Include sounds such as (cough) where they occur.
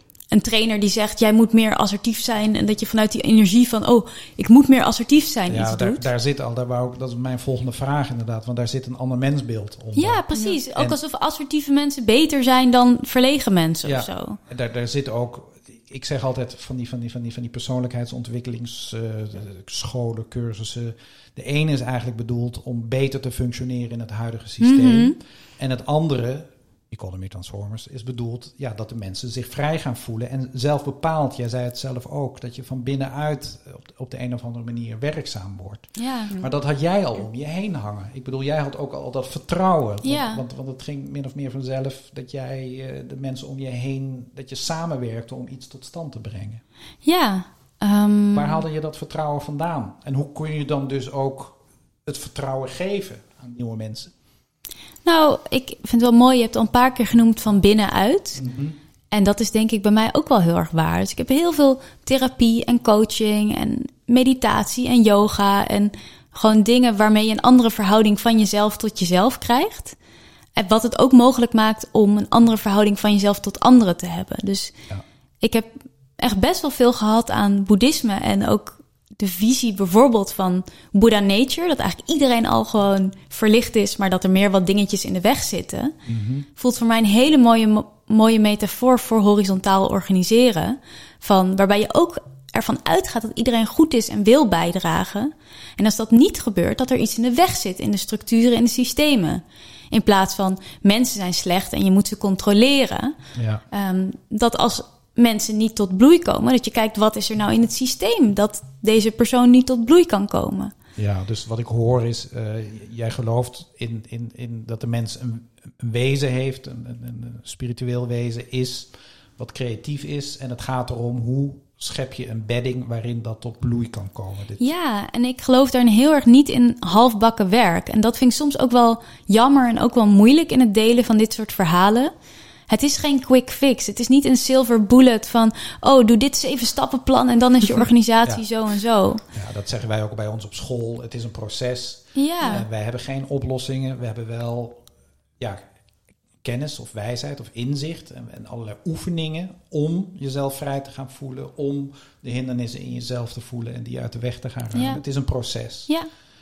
een trainer die zegt: jij moet meer assertief zijn. En dat je vanuit die energie van: oh, ik moet meer assertief zijn. Ja, iets daar, doet. daar zit al, daar wou ik, dat is mijn volgende vraag inderdaad, want daar zit een ander mensbeeld onder. Ja, precies. Ook En- alsof assertieve mensen beter zijn dan verlegen mensen Ja. of zo. Daar, daar zit ook, ik zeg altijd van die, van die, van die, van die persoonlijkheidsontwikkelingsscholen, cursussen. De ene is eigenlijk bedoeld om beter te functioneren in het huidige systeem. Mhm. En het andere, Economy Transformers, is bedoeld ja, dat de mensen zich vrij gaan voelen en zelf bepaald. Jij zei het zelf ook, dat je van binnenuit op de, op de een of andere manier werkzaam wordt. Ja. Maar dat had jij al om je heen hangen. Ik bedoel, jij had ook al dat vertrouwen. Want, Ja. want, want het ging min of meer vanzelf dat jij eh, de mensen om je heen, dat je samenwerkte om iets tot stand te brengen. Ja. ehm, Waar haalde je dat vertrouwen vandaan? En hoe kun je dan dus ook het vertrouwen geven aan nieuwe mensen? Nou, ik vind het wel mooi. Je hebt al een paar keer genoemd van binnenuit. En dat is denk ik bij mij ook wel heel erg waar. Dus ik heb heel veel therapie en coaching en meditatie en yoga. En gewoon dingen waarmee je een andere verhouding van jezelf tot jezelf krijgt. En wat het ook mogelijk maakt om een andere verhouding van jezelf tot anderen te hebben. Dus Ja. ik heb echt best wel veel gehad aan boeddhisme en ook de visie bijvoorbeeld van Buddha Nature. Dat eigenlijk iedereen al gewoon verlicht is, maar dat er meer wat dingetjes in de weg zitten. Voelt voor mij een hele mooie, mo- mooie metafoor voor horizontaal organiseren. Van, waarbij je ook ervan uitgaat dat iedereen goed is en wil bijdragen. En als dat niet gebeurt, dat er iets in de weg zit in de structuren en de systemen. In plaats van mensen zijn slecht en je moet ze controleren. Ja. Ehm, dat als mensen niet tot bloei komen, dat je kijkt wat is er nou in het systeem dat deze persoon niet tot bloei kan komen. ja, dus wat ik hoor is, eh, jij gelooft in, in, in dat de mens een, een wezen heeft, een, een, een spiritueel wezen is, wat creatief is. En het gaat erom hoe schep je een bedding waarin dat tot bloei kan komen. Dit, Ja, en ik geloof daar heel erg niet in halfbakken werk. En dat vind ik soms ook wel jammer en ook wel moeilijk in het delen van dit soort verhalen. Het is geen quick fix. Het is niet een silver bullet van, oh, doe dit zeven stappenplan en dan is je (laughs) organisatie Ja. zo en zo. Ja, dat zeggen wij ook bij ons op school. Het is een proces. Ja, Eh, wij hebben geen oplossingen. We hebben wel ja, kennis of wijsheid of inzicht en, en allerlei oefeningen om jezelf vrij te gaan voelen, om de hindernissen in jezelf te voelen en die uit de weg te gaan ruimen. Ja. Het is een proces. ja,